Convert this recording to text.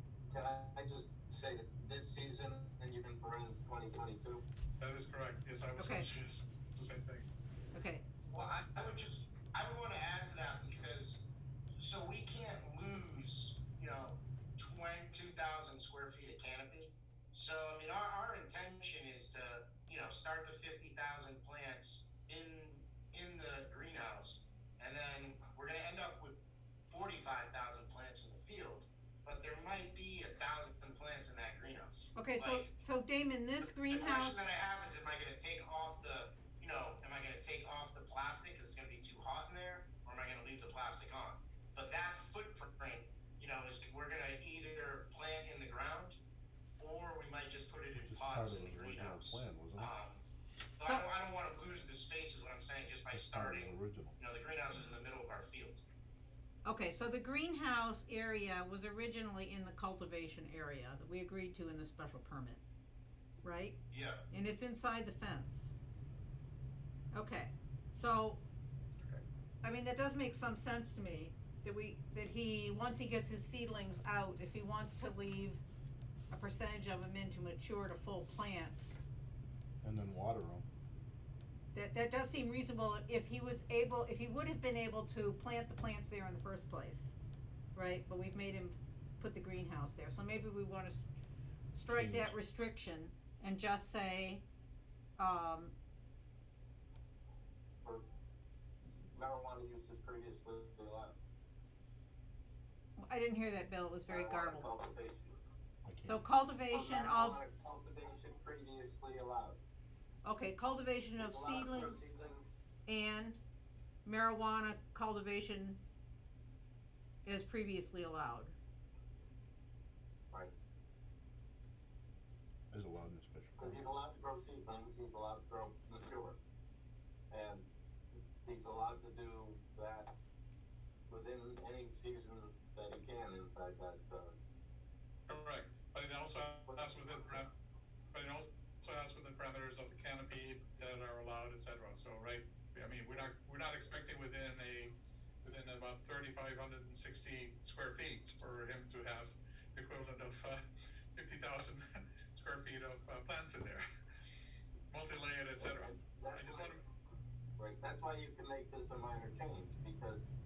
can I, I just say that this season, and you can bring twenty twenty-two? That is correct. Yes, I was Okay. conscious. It's the same thing. Okay, Well, I, I would just, I would want to add to that because, so we can't lose, you know, twen- 2,000 square feet of canopy. So, I mean, our, our intention is to, you know, start the 50,000 plants in, in the greenhouse. And then we're going to end up with 45,000 plants in the field, but there might be a thousand plants in that greenhouse. okay, so, Like- so Damon, this greenhouse, The question that I have is, am I gonna take off the, you know, am I gonna take off the plastic because it's gonna be too hot in there, or am I gonna leave the plastic on? But that footprint, you know, is we're gonna either plant in the ground, or we might just put it in Which is part of pots the in the original greenhouse. plan, wasn't it? Um, but I So- don't, I don't wanna lose the space is what I'm saying, just by It's part of starting, the Original. you know, the greenhouse is in the middle of our field. okay, so the greenhouse area was originally in the cultivation area that we agreed to in the special permit, right? Yeah, And it's inside the fence. Okay, so, I mean, that does make some sense to me, that we, that he, once he gets his seedlings out, if he wants to leave a percentage of them in to mature to full plants, And then water them. that, that does seem reasonable if he was able, if he would have been able to plant the plants there in the first place, right? But we've made him put the greenhouse there, so maybe we wanna s- strike that Change. restriction and just say, um, Marijuana use is previously allowed. I didn't hear that, Bill, it was very Marijuana garbled. Cultivation. I can't. So cultivation of, Marijuana Cultivation previously allowed. okay, cultivation of Allowed for seedlings and marijuana cultivation as previously allowed, Is allowed in the special Cause permit. he's allowed to grow seedlings, he's allowed to grow mature. And he's allowed to do that within any season that he can inside that, uh, Correct. But it also has within, param- but it also has within parameters of the canopy that are allowed, et cetera. So, right, I mean, we're not, we're not expecting within a, within about thirty-five hundred and sixty square feet for him to have the equivalent of, uh, fifty thousand square feet of, uh, plants in there. Multi-layered, et cetera. I That's just why- wanna- Right, that's why you can make this a minor change, because